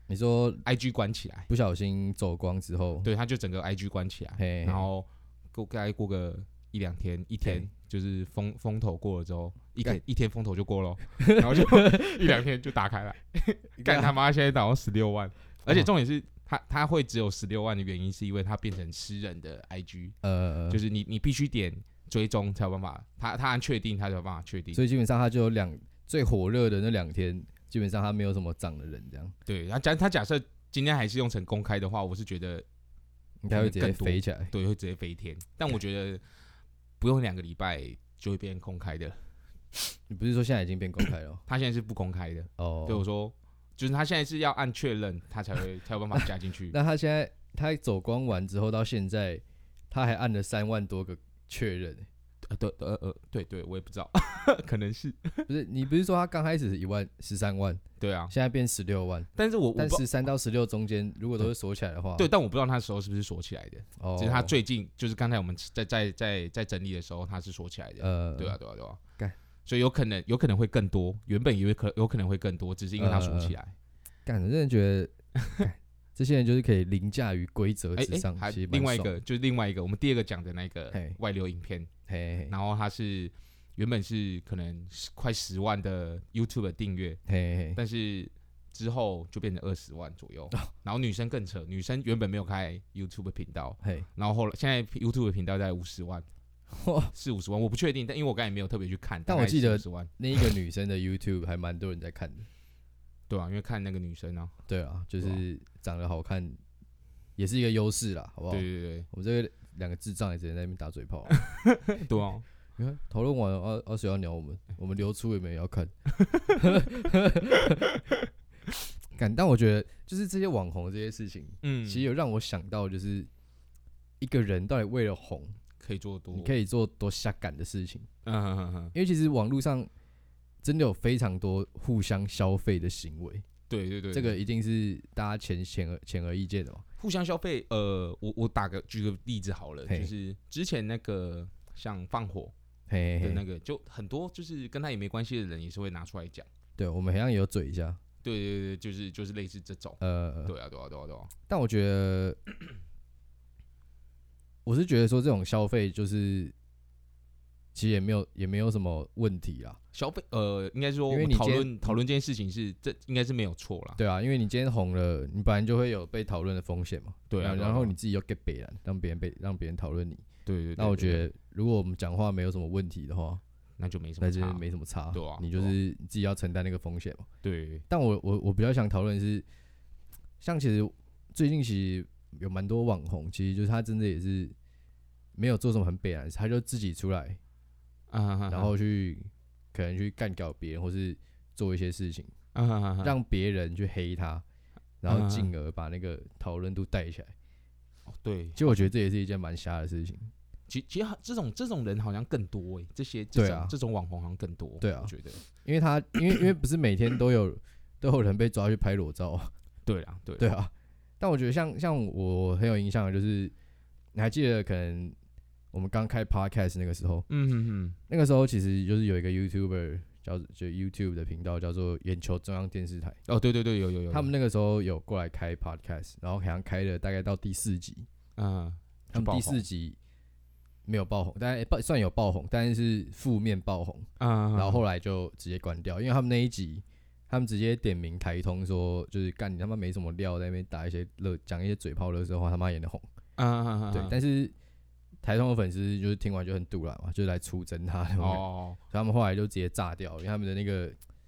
你说，IG 关起来，不小心走光之后，对，她就整个 IG 关起来，嘿，然后过大概过个一两天，一天嘿就是风风头过了之后，一天干一天风头就过 了，然后就一两天就打开来，干他妈现在打到十六万，哦而且重点是他他会只有十六万的原因是因为他变成私人的 IG，呃，就是你你必须点追踪才有办法，他他按确定他才有办法确定，所以基本上他就有两最火热的那两天，基本上他没有什么涨的人，这样对，然后假他假设今天还是用成公开的话，我是觉得应该会直接更多飞起来。对会直接飞天，但我觉得不用两个礼拜就会变公开的，你不是说现在已经变公开了他现在是不公开的。哦？对我说，就是他现在是要按确认，他才会 才有办法加进去。那他现在他走光完之后到现在，他还按了三万多个确认 欸、呃，对，呃呃，对对，我也不知道， 可能是不是你不是说他刚开始是一万十三万，对啊。现在变十六万，但是我我不但知道十三到十六中间如果都是锁起来的话，对，，但我不知道他那时候是不是锁起来的，哦只是他最近就是刚才我们在在在在整理的时候，他是锁起来的。呃对啊，对啊，对啊干。所以有可能有可能会更多，原本以为可有可能会更多，只是因为他锁起来。干，我真的觉得干这些人就是可以凌驾于规则哎之哎，呃上，还其实蛮另外一爽个就是另外一个我们第二个讲的那个嘿外流影片，嘿嘿然后他是原本是可能是快十万的 YouTube 的订阅，嘿嘿但是之后就变成二十万左右。哦 然后女生更扯，女生原本没有开 YouTube 频道，嘿然后后来现在 YouTube 频道在五十万，嘿，四五十万，我不确定，但因为我刚才没有特别去看，但我记得十万，那一个女生的 YouTube 还蛮多人在看的，对啊，因为看那个女生啊，对啊，就对啊是长得好看也是一个优势啦，好不好对？对 我们这个两个智障也只能在那边打嘴炮啊。 对，对啊，你看讨论完了二二十要鸟我 们，我们流出也没人要看。 感，但我觉得就是这些网红这些事情，嗯，其实有让我想到，就是一个人到底为了红，可以做多，你可以，以做多下感的事情。嗯哼哼哼，因为其实网络上真的有非常多互相消费的行为，对对对，这个一定是大家浅显而显而易见的嘛。互相消费，呃，我我打个举个例子好了，嘿就是之前那个像放火嘿的嘿那嘿，个，就很多就是跟他也没关系的人也是会拿出来讲，对我们好像也有嘴一下，对对对，就是就是类似这种，呃，对啊对啊对啊对啊，但我觉得，我是觉得说这种消费就是，其实也没有也没有什么问题啦，消费呃，应该说我因为们你讨今天论讨论这件事情是这应该是没有错啦，对啊，因为你今天红了，你本来就会有被讨论的风险嘛，对啊然后对啊然后对啊你自己又 get 北了，让别人被让别人讨论你，对对对那我对对觉得如果我们讲话没有什么问题的话，那就没什那么就差，没什么差，对啊你就对啊是自己要承担那个风险嘛。对，但我我我比较想讨论的是，像其实最近其实有蛮多网红，其实就是他真的也是没有做什么很北然的事，他就自己出来，啊，然后去可能去干掉别人，或是做一些事情，啊哈哈哈啊让别人去黑他，然后进而把那个讨论度带起来。哦对，其实我觉得这也是一件蛮瞎的事情。其其实好这种这种人好像更多哎、这些对这种、啊这种网红好像更多，对啊我觉得因为他，因为因为不是每天都有都有人被抓去拍裸照啊，对啦，对对啊。 但我觉得像像我很有印象的就是，你还记得可能我们刚开 podcast 那个时候，嗯哼哼，那个时候其实就是有一个 YouTuber 叫就 YouTube 的频道叫做眼球中央电视台，哦对对对，有有有，他们那个时候有过来开 podcast，然后好像开了大概到第四集，嗯他们爆第红四集没有爆红，但诶爆算有爆红，但是负面爆红，嗯，然后后来就直接关掉，因为他们那一集，他们直接点名台通说，就是干你他妈没什么料，在那边打一些乐讲一些嘴炮的时候，他妈演的红。嗯嗯嗯，对，但是台通的粉丝就是听完就很堵了嘛，就是来出征他的嘛，所哦以他们后来就直接炸掉，因为他们的那个，